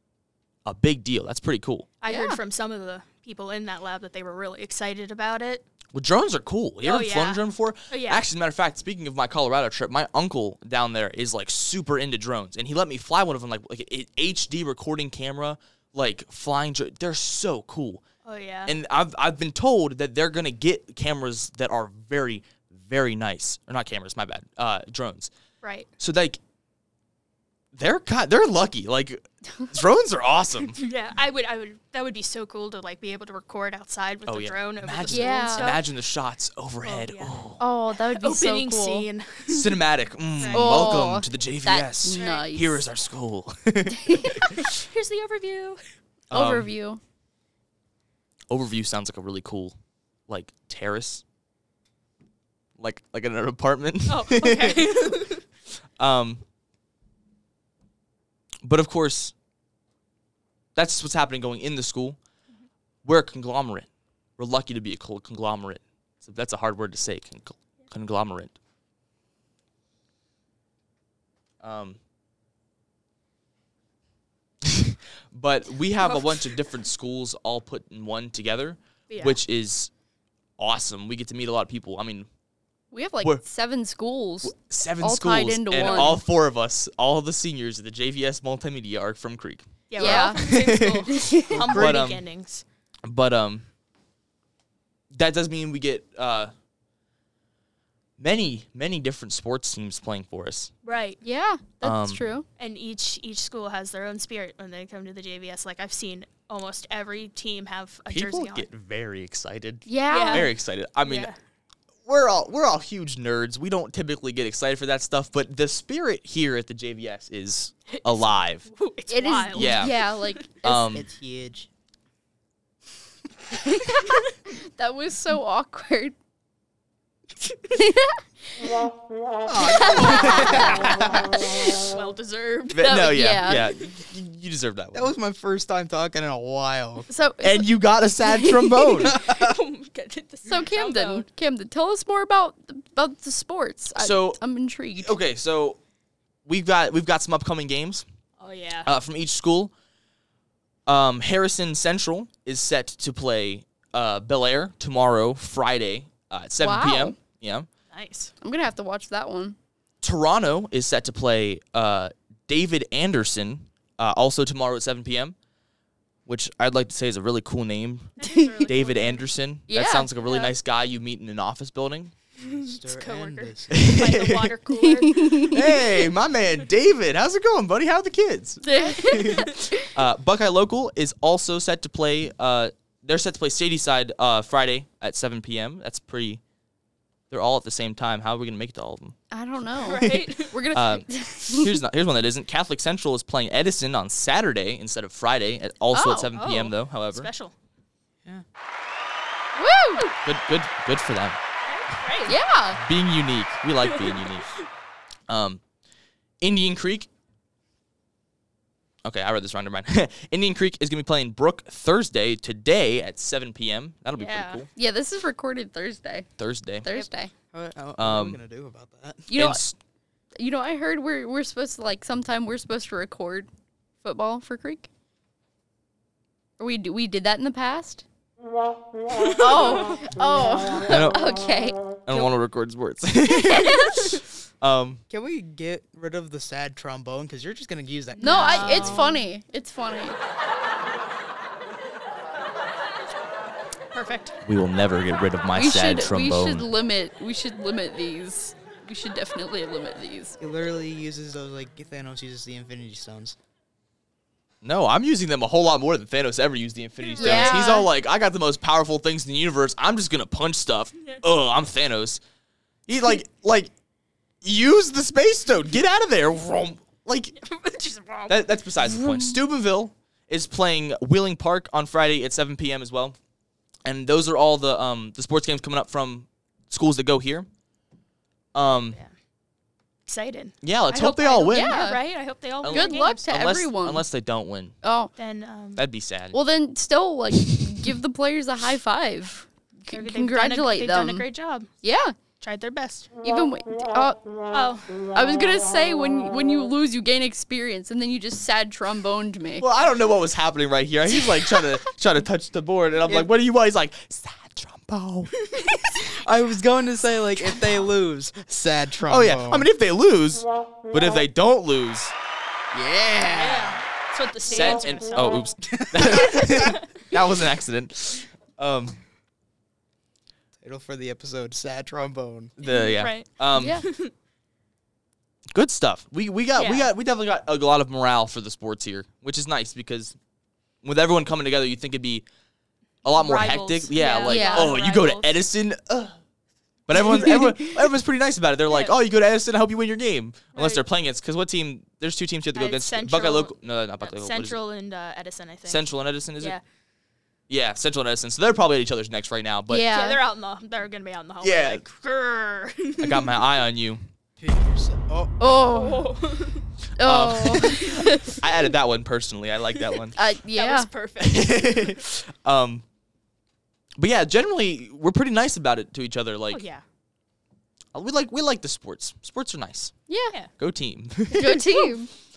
a big deal. That's pretty cool. I heard Yeah. from some of the people in that lab that they were really excited about it. Well, drones are cool. You Oh, ever flown a yeah. drone before? Oh, yeah. Actually, as a matter of fact, speaking of my Colorado trip, my uncle down there is like super into drones, and he let me fly one of them, like like a a HD recording camera, like flying. Dro- they're so cool, Oh yeah. and I've I've been told that they're gonna get cameras that are very very nice, or not cameras, my bad, uh, drones. right. So like, they're kind, they're lucky. Like, drones are awesome. Yeah, I would. I would. That would be so cool to like be able to record outside with Oh, the yeah. drone over the Imagine- school Yeah. and stuff. Imagine the shots overhead. yeah. Oh, Oh, that would be Opening so cool. scene. cinematic. Mm, Right. Welcome Oh, to the JVS. That's nice. Here is our school. Here's the overview. um, overview. Overview sounds like a really cool, like terrace, like like in an apartment. Oh, okay. um, but of course, that's what's happening going in the school. We're a conglomerate. We're lucky to be a col- conglomerate. So that's a hard word to say. Con- conglomerate. Um. but we have a bunch of different schools all put in one together, Yeah. which is awesome. We get to meet a lot of people. I mean, We have like we're- seven schools. seven All schools, tied into and one. all four of us, all the seniors at the JVS Multimedia are from Creek. yeah. Yeah. We're all from the same school. Humble But, um, beginnings. But um, that does mean we get uh, many, many different sports teams playing for us. Right. Yeah, that's Um, true. And each each school has their own spirit when they come to the JVS. Like I've seen almost every team have a People jersey on. get very excited. Yeah. Very excited. I mean, Yeah. we're all we're all huge nerds. We don't typically get excited for that stuff, but the spirit here at the JVS is alive. Ooh, it's It is. wild. Yeah. Yeah, like Um, It's huge. that was so awkward. Well deserved. but no, yeah, yeah. yeah, y- you deserve that one. That was my first time talking in a while. so and you got a sad trombone. Oh my God, the so sound Camden, down. Camden, tell us more about about the sports. I, So- I'm intrigued. okay, so we've got we've got some upcoming games Oh yeah. uh, from each school. Um, Harrison Central is set to play uh, Bel Air tomorrow, Friday uh, at seven Wow. p.m. Yeah, nice. I'm gonna have to watch that one. Toronto is set to play uh, David Anderson uh, also tomorrow at seven p.m. which I'd like to say is a really cool name. That is a really David cool name. Anderson. Yeah. That sounds like a really Yeah. nice guy you meet in an office building. Mr. coworker. Anderson. By the water cooler. hey, my man David, how's it going, buddy? How are the kids? Uh, Buckeye Local is also set to play. Uh, they're set to play Sadyside uh, Friday at 7 p.m. That's pretty. They're all at the same time. How are we gonna make it to all of them? I don't know. right? We're gonna. Um, here's not, here's one that isn't. Catholic Central is playing Edison on Saturday instead of Friday. At, also at Oh, 7 p.m. oh. though. However, Special. Woo! good good good for them. Right. Yeah. being unique. We like being unique. Um, Indian Creek. Okay, I read this wrong. Never mind. Indian Creek is gonna be playing Brook Thursday today at 7 p.m. That'll be Yeah. pretty cool. Yeah. This is recorded Thursday. Thursday. Thursday. What, what are Um, we gonna do about that? You know. And s- You know. I heard we're we're supposed to like sometime we're supposed to record football for Creek. We d- we did that in the past. oh. Oh. I don't, okay. I don't want to record sports. um, Can we get rid of the sad trombone? Because you're just gonna use that. No, I, it's funny. It's funny. Perfect. we will never get rid of my we sad should trombone. we should limit we should limit these. We should definitely limit these. It literally uses those like Thanos uses the Infinity Stones. No, I'm using them a whole lot more than Thanos ever used the Infinity Stones. Yeah. He's all like, I got the most powerful things in the universe. I'm just gonna punch stuff. Ugh, I'm Thanos. He like like use the space stone. Get out of there. Vroom. Like Just wrong. that, that's besides the point. Steubenville is playing Wheeling Park on Friday at 7 p.m. as well, and those are all the um the sports games coming up from schools that go here. Um, Excited. yeah, let's I hope, hope they I all don't- win. yeah. right. I hope they all. win Good games. luck to Unless, everyone. unless they don't win, oh, Then um, that'd be sad. well then still like give the players a high five. C- they're- they've done a- congratulate they've them. Done a great job. yeah. Tried their best. Even w- uh, Oh, I was gonna say when when you lose you gain experience and then you just sad tromboned me. Well, I don't know what was happening right here. He's like trying to trying to touch the board, and I'm like, "What do you want?" He's like, "Sad trombone." I was going to say like if they lose, sad oh trombone. yeah, I mean if they lose, but if they don't lose, yeah. yeah. That's what the set stands and are. oh, oops, that was an accident. Um, Title for the episode: Sad trombone. the yeah, Right. um, yeah. good stuff. We we got we Yeah. got we definitely got a lot of morale for the sports here, which is nice because with everyone coming together, you think it'd be a lot more Rivals. hectic. Yeah, Yeah. like Yeah. oh, you go to Rivals. Edison. Ugh. But everyone's everyone, everyone's pretty nice about it. They're like, Yeah. oh, you go to Edison, I hope you win your game. Unless Right. they're playing against because what team? There's two teams you have to go Uh, against. Central- Buckeye local, no, not Buckeye Uh, local. what is it? Central and uh, Edison, I think. Central and Edison is Yeah. it? Yeah, Central and Edison. So they're probably at each other's necks right now. But Yeah, yeah. they're out in the. They're gonna be out in the hallway. Yeah. Like, grrr. I got my eye on you. Pick yourself. Oh, oh. Um, Oh. I added that one personally. I like that one. uh, That yeah. was perfect. um, but yeah, generally we're pretty nice about it to each other. Like oh yeah. we like we like the sports. Sports are nice. Yeah. Go team. Good team.